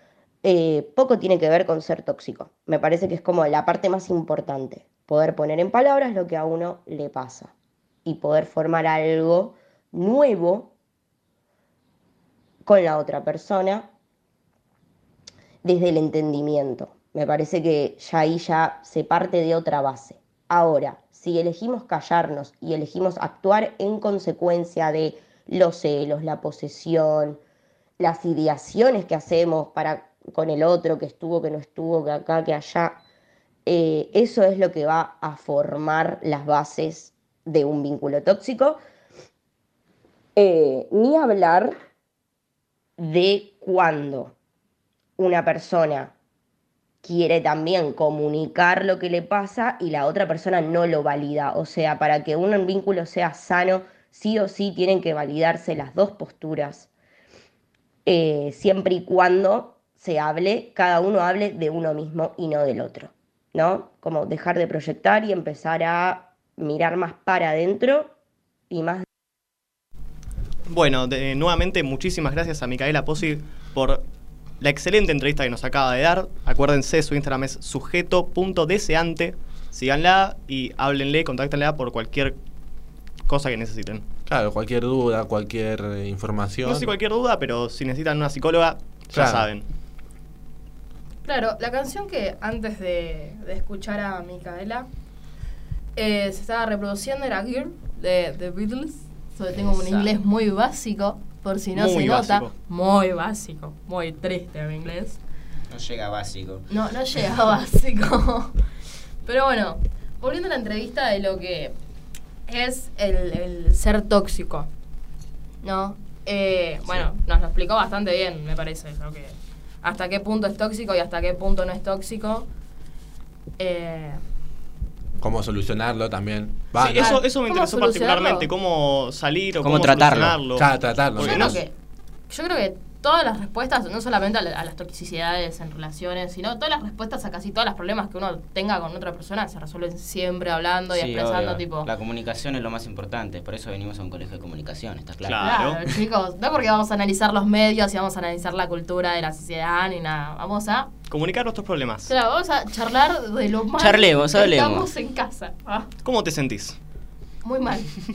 eh, poco tiene que ver con ser tóxico. Me parece que es como la parte más importante, poder poner en palabras lo que a uno le pasa y poder formar algo nuevo con la otra persona desde el entendimiento. Me parece que ya ahí ya se parte de otra base. Ahora, si elegimos callarnos y elegimos actuar en consecuencia de los celos, la posesión, las ideaciones que hacemos para con el otro que estuvo, que no estuvo, que acá, que allá, eh, eso es lo que va a formar las bases de un vínculo tóxico. Eh, ni hablar de cuando una persona quiere también comunicar lo que le pasa y la otra persona no lo valida. O sea, para que un vínculo sea sano, sí o sí tienen que validarse las dos posturas, eh, siempre y cuando se hable, cada uno hable de uno mismo y no del otro, ¿no? Como dejar de proyectar y empezar a mirar más para adentro y más Bueno, de- nuevamente muchísimas gracias a Micaela Pozzi por la excelente entrevista que nos acaba de dar. Acuérdense, su Instagram es sujeto.deseante. Síganla y háblenle, contáctenla por cualquier cosa que necesiten. Claro, cualquier duda, cualquier eh, información. No sé si cualquier duda, pero si necesitan una psicóloga, ya Claro. saben. Claro, la canción que antes de, de escuchar a Micaela eh, se estaba reproduciendo era Girl de The Beatles. Sobre tengo un Esa. inglés muy básico, por si no Muy se nota. básico. Muy básico, muy triste mi inglés. No llega a básico. No, no llega a básico. Pero bueno, volviendo a la entrevista de lo que es el, el ser tóxico, ¿no? Eh, Bueno, nos lo explicó bastante bien, me parece, lo que, hasta qué punto es tóxico y hasta qué punto no es tóxico. Eh, Cómo solucionarlo también. Va, Sí, no. eso, eso me ¿Cómo interesó solucionarlo? particularmente, cómo salir o Cómo cómo, tratarlo. solucionarlo. Claro, tratarlo. Porque Yo no- creo que- yo creo que todas las respuestas, no solamente a, la- a las toxicidades en relaciones, sino todas las respuestas a casi todos los problemas que uno tenga con otra persona se resuelven siempre hablando y Sí, expresando obvio. tipo... La comunicación es lo más importante, por eso venimos a un colegio de comunicación, está claro. Claro, chicos, no porque vamos a analizar los medios y vamos a analizar la cultura de la sociedad ni nada. Vamos a, Comunicar nuestros problemas. claro, vamos a charlar de lo mal Charlemos, que hablemos. estamos en casa. Ah, ¿Cómo te sentís? muy mal.